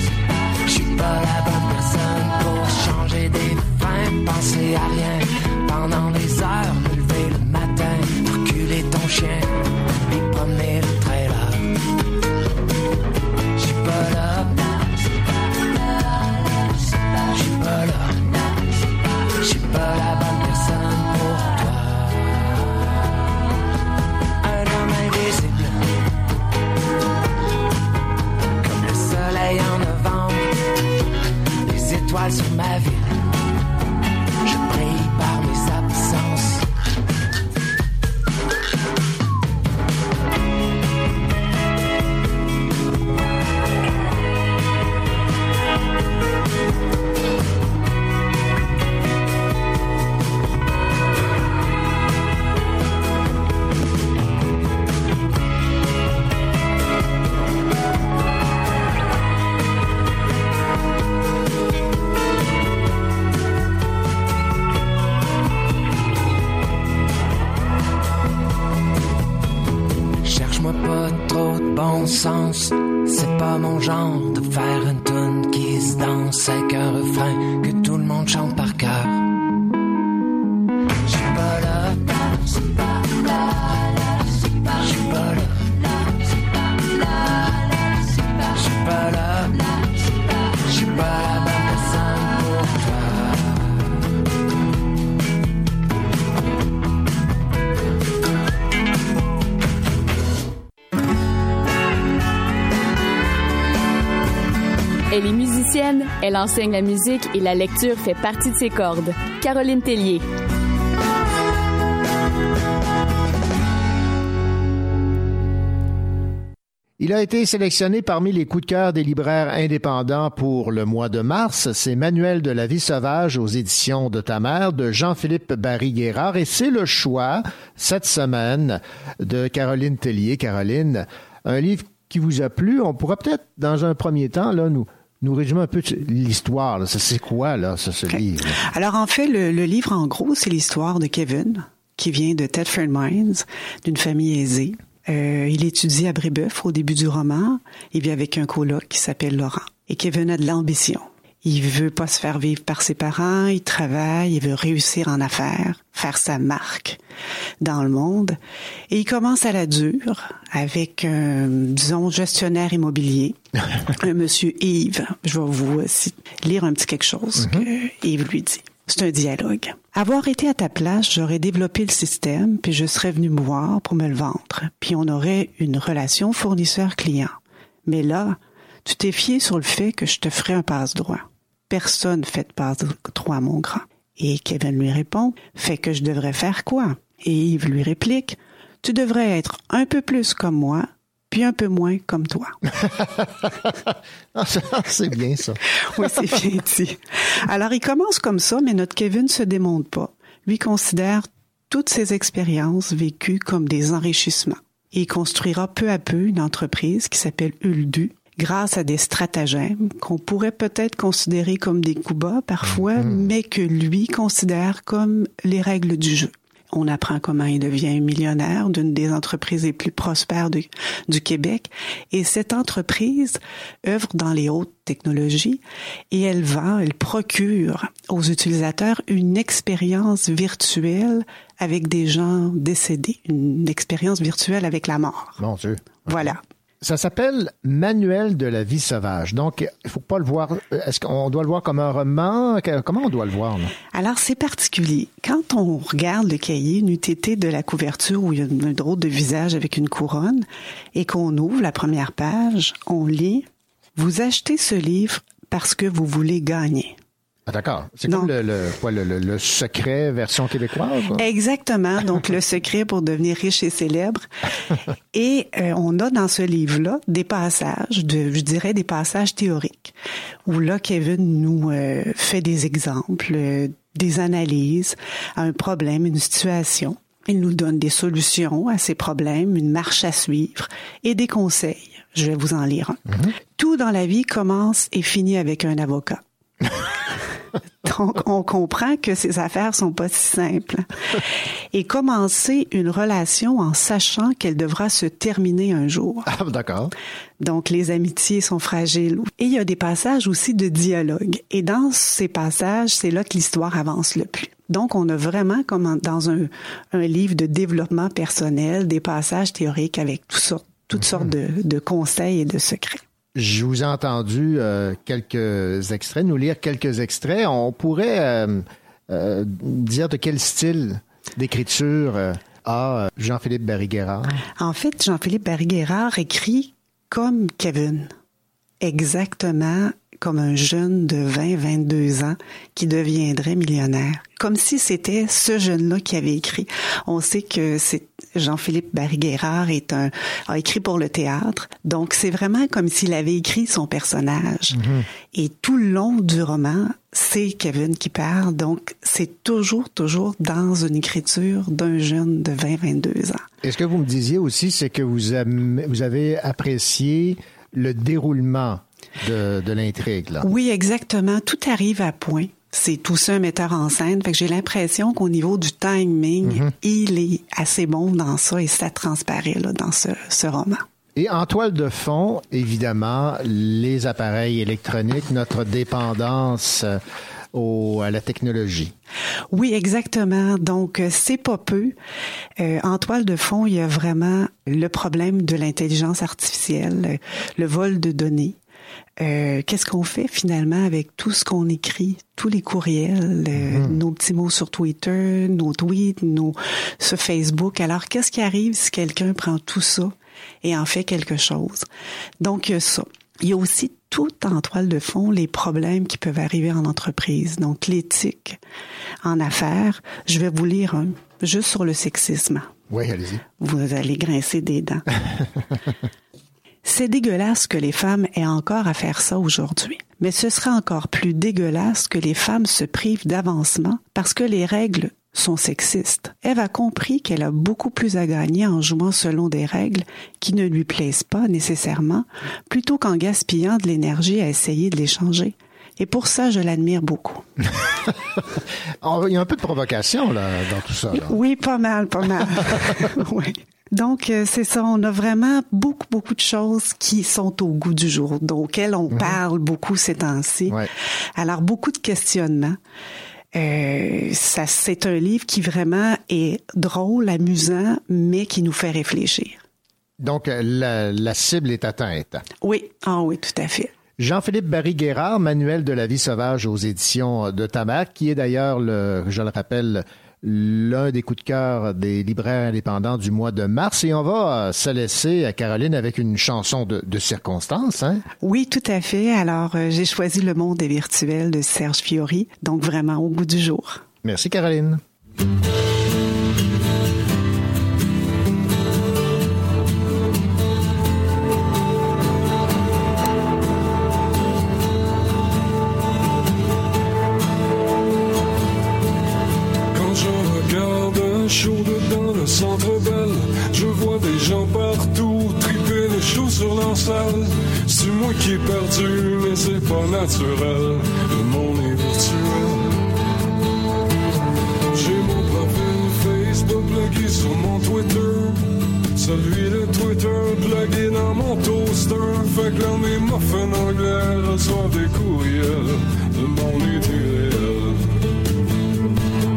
Je suis pas la bonne personne des fins, penser à rien pendant des heures, me lever le matin, reculer ton chien, puis promener le trailer. Je suis pas là. Je suis pas là. Je suis pas la bonne personne pour toi. Un homme invisible. Comme le soleil en novembre. Les étoiles sur ma ville. Mon genre elle enseigne la musique et la lecture fait partie de ses cordes. Caroline Tellier. Il a été sélectionné parmi les coups de cœur des libraires indépendants pour le mois de mars. C'est Manuel de la vie sauvage aux éditions de ta mère de Jean-Philippe Barry-Guérard et c'est le choix cette semaine de Caroline Tellier. Caroline, un livre qui vous a plu. On pourra peut-être, dans un premier temps, là, nous, nous résumer un peu l'histoire. C'est quoi, là, ce, ce livre? Alors en fait, le, le livre en gros, c'est l'histoire de Kevin, qui vient de Thetford Mines, d'une famille aisée. Euh, il étudie à Brébeuf au début du roman. Il vit avec un coloc qui s'appelle Laurent. Et Kevin a de l'ambition. Il veut pas se faire vivre par ses parents, il travaille, il veut réussir en affaires, faire sa marque dans le monde. Et il commence à la dure avec un, disons, gestionnaire immobilier, un monsieur Yves. Je vais vous euh, lire un petit quelque chose que Yves lui dit. C'est un dialogue. Avoir été à ta place, j'aurais développé le système, puis je serais venu me voir pour me le vendre. Puis on aurait une relation fournisseur-client. Mais là, tu t'es fié sur le fait que je te ferais un passe-droit. Personne fait de passe-droit, mon grand. Et Kevin lui répond, fait que je devrais faire quoi? Et Yves lui réplique, tu devrais être un peu plus comme moi, puis un peu moins comme toi. Ah, c'est bien ça. oui, c'est bien dit. Alors, il commence comme ça, mais notre Kevin se démonte pas. Lui considère toutes ses expériences vécues comme des enrichissements. Et il construira peu à peu une entreprise qui s'appelle Uldu, grâce à des stratagèmes qu'on pourrait peut-être considérer comme des coups bas parfois, mais que lui considère comme les règles du jeu. On apprend comment il devient millionnaire d'une des entreprises les plus prospères du, du Québec. Et cette entreprise œuvre dans les hautes technologies et elle vend, elle procure aux utilisateurs une expérience virtuelle avec des gens décédés, une expérience virtuelle avec la mort. Mon Dieu. Voilà. Ça s'appelle Manuel de la vie sauvage. Donc, il faut pas le voir. Est-ce qu'on doit le voir comme un roman? Comment on doit le voir? Alors, c'est particulier. Quand on regarde le cahier, une UTT de la couverture où il y a un drôle de visage avec une couronne, et qu'on ouvre la première page, on lit « Vous achetez ce livre parce que vous voulez gagner ». Ah, d'accord. C'est comme le, le, quoi, le, le- secret version québécoise? quoi? Exactement. Donc, le secret pour devenir riche et célèbre. Et euh, on a dans ce livre-là des passages, de, je dirais des passages théoriques, où là, Kevin nous euh, fait des exemples, euh, des analyses à un problème, une situation. Il nous donne des solutions à ces problèmes, une marche à suivre et des conseils. Je vais vous en lire un. Tout dans la vie commence et finit avec un avocat. Donc, on comprend que ces affaires sont pas si simples. Et commencer une relation en sachant qu'elle devra se terminer un jour. Ah, d'accord. Donc, les amitiés sont fragiles. Et il y a des passages aussi de dialogue. Et dans ces passages, c'est là que l'histoire avance le plus. Donc, on a vraiment, comme dans un, un livre de développement personnel, des passages théoriques avec sortes- toutes sortes de, de conseils et de secrets. Je vous ai entendu euh, quelques extraits, nous lire quelques extraits. On pourrait euh, euh, dire de quel style d'écriture a Jean-Philippe Barry-Guerrard. En fait, Jean-Philippe Barry-Guerrard écrit comme Kevin. Exactement comme un jeune de 20, 22 ans qui deviendrait millionnaire. Comme si c'était ce jeune-là qui avait écrit. On sait que c'est Jean-Philippe Barry-Guerrard est un, a écrit pour le théâtre. Donc, c'est vraiment comme s'il avait écrit son personnage. Et tout le long du roman, c'est Kevin qui parle. Donc, c'est toujours, toujours dans une écriture d'un jeune de 20, 22 ans. Et ce que vous me disiez aussi, c'est que vous, avez apprécié le déroulement de, de l'intrigue. Oui, exactement. Tout arrive à point. C'est tout ça un metteur en scène. Fait que j'ai l'impression qu'au niveau du timing, il est assez bon dans ça et ça transparaît là, dans ce, ce roman. Et en toile de fond, évidemment, les appareils électroniques, notre dépendance euh, au, à la technologie. Oui, exactement. Donc, euh, c'est pas peu. Euh, en toile de fond, il y a vraiment le problème de l'intelligence artificielle, le vol de données. Euh, Qu'est-ce qu'on fait finalement avec tout ce qu'on écrit, tous les courriels, euh, nos petits mots sur Twitter, nos tweets, nos sur Facebook? Alors, qu'est-ce qui arrive si quelqu'un prend tout ça et en fait quelque chose? Donc, il y a ça. Il y a aussi tout en toile de fond les problèmes qui peuvent arriver en entreprise. Donc, l'éthique en affaires. Je vais vous lire un, juste sur le sexisme. Oui, allez-y. Vous allez grincer des dents. C'est dégueulasse que les femmes aient encore à faire ça aujourd'hui. Mais ce sera encore plus dégueulasse que les femmes se privent d'avancement parce que les règles sont sexistes. Eve a compris qu'elle a beaucoup plus à gagner en jouant selon des règles qui ne lui plaisent pas nécessairement, plutôt qu'en gaspillant de l'énergie à essayer de les changer. Et pour ça, je l'admire beaucoup. Oh, Il y a un peu de provocation là, dans tout ça. là. Oui, pas mal, pas mal. oui. Donc, euh, c'est ça, on a vraiment beaucoup, beaucoup de choses qui sont au goût du jour, auxquelles on parle beaucoup ces temps-ci. Alors, beaucoup de questionnements. Euh, ça, c'est un livre qui vraiment est drôle, amusant, mais qui nous fait réfléchir. Donc, euh, la, la cible est atteinte. Oui, ah oui, tout à fait. Jean-Philippe Barry-Guérard, Manuel de la vie sauvage aux éditions de Tamac, qui est d'ailleurs, le, je le rappelle, l'un des coups de cœur des libraires indépendants du mois de mars. Et on va se laisser, à Caroline, avec une chanson de, de circonstance. Hein? Oui, tout à fait. Alors, euh, j'ai choisi Le monde est virtuel de Serge Fiori, donc vraiment au goût du jour. Merci, Caroline. Naturel. Le monde est virtuel. J'ai mon profil Facebook plugué sur mon Twitter. Celui de Twitter plugué dans mon toaster. Fait que là, mes muffins anglais reçoivent des courriels. Le monde est irréel.